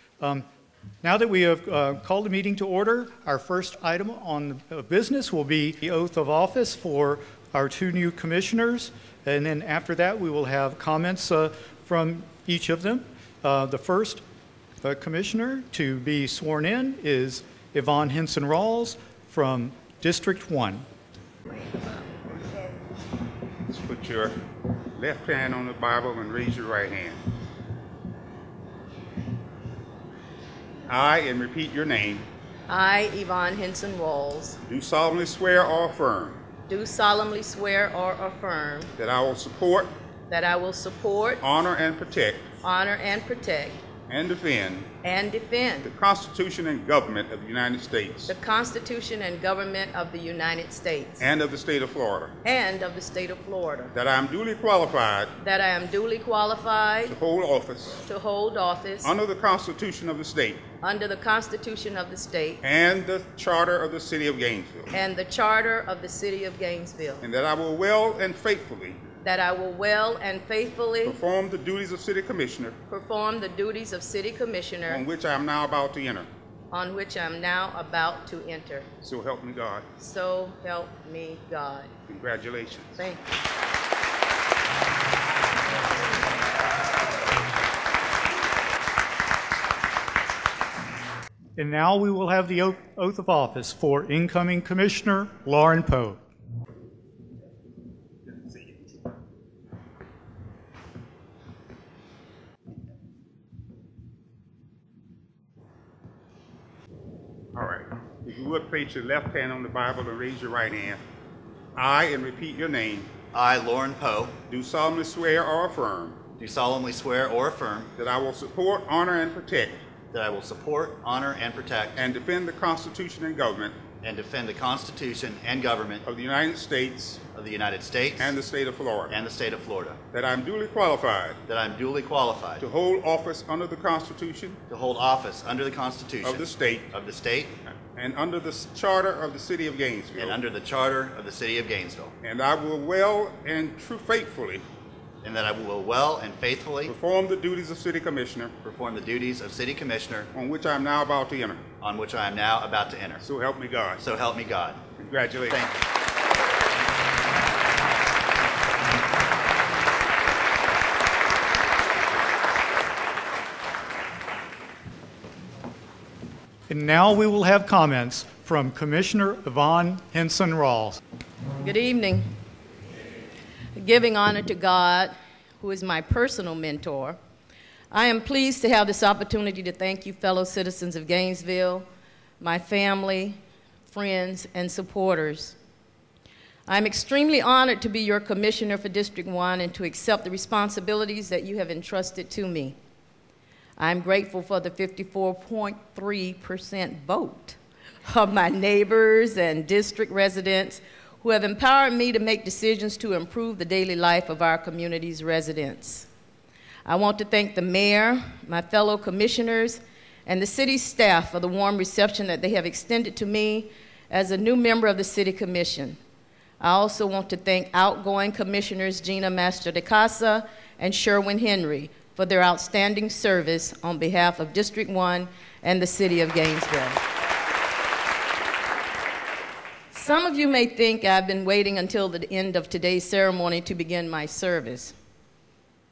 Um, Now that we have uh, called the meeting to order, our first item on the uh, business will be the oath of office for our two new commissioners, and then after that, we will have comments uh, from each of them. Uh, The first uh, commissioner to be sworn in is Yvonne Henson Rawls from District 1. Just put your left hand on the Bible and raise your right hand. I, and repeat your name, I, Yvonne Henson Walls, do solemnly swear or affirm do solemnly swear or affirm that I will support, that I will support, honor, and protect honor, and protect, and defend and the defend Constitution and government of the United States the Constitution and government of the United States and of the state of Florida, and of the state of Florida, that I am duly qualified that I am duly to qualified hold office to hold office under the Constitution of the state under the Constitution of the state and the charter of the city of Gainesville, and the charter of the city of Gainesville, and that I will well and faithfully that I will well and faithfully perform the duties of city commissioner perform the duties of city on commissioner which I am now about to enter. on which I am now about to enter. So help me God. So help me God. Congratulations. Thank you. And now we will have the oath oath of office for incoming Commissioner Lauren Poe. All right. If you would place your left hand on the Bible and raise your right hand. I, and repeat your name, I, Lauren Poe, do solemnly swear or affirm do solemnly swear or affirm that I will support, honor, and protect that I will support, honor, and protect and defend the Constitution and government and defend the Constitution and government of the United States of the United States and the state of Florida, and the state of Florida, that I am duly qualified that I am duly qualified to hold office under the Constitution to hold office under the Constitution of the state of the state and under the charter of the city of and Gainesville, under the charter of the city of Gainesville, and I will well and true faithfully and that I will well and faithfully perform the duties of city commissioner perform the duties of city commissioner on which I am now about to enter. on which I am now about to enter. So help me God. So help me God. Congratulations. Thank you. And now we will have comments from Commissioner Yvonne Henson Rawls. Good evening. Giving honor to God, who is my personal mentor, I am pleased to have this opportunity to thank you, fellow citizens of Gainesville, my family, friends, and supporters. I'm extremely honored to be your commissioner for District 1 and to accept the responsibilities that you have entrusted to me. I'm grateful for the 54.3% vote of my neighbors and district residents who have empowered me to make decisions to improve the daily life of our community's residents. I want to thank the mayor, my fellow commissioners, and the city staff for the warm reception that they have extended to me as a new member of the City Commission. I also want to thank outgoing Commissioners Gina Master de Casa and Sherwin Henry for their outstanding service on behalf of District 1 and the City of Gainesville. Some of you may think I've been waiting until the end of today's ceremony to begin my service.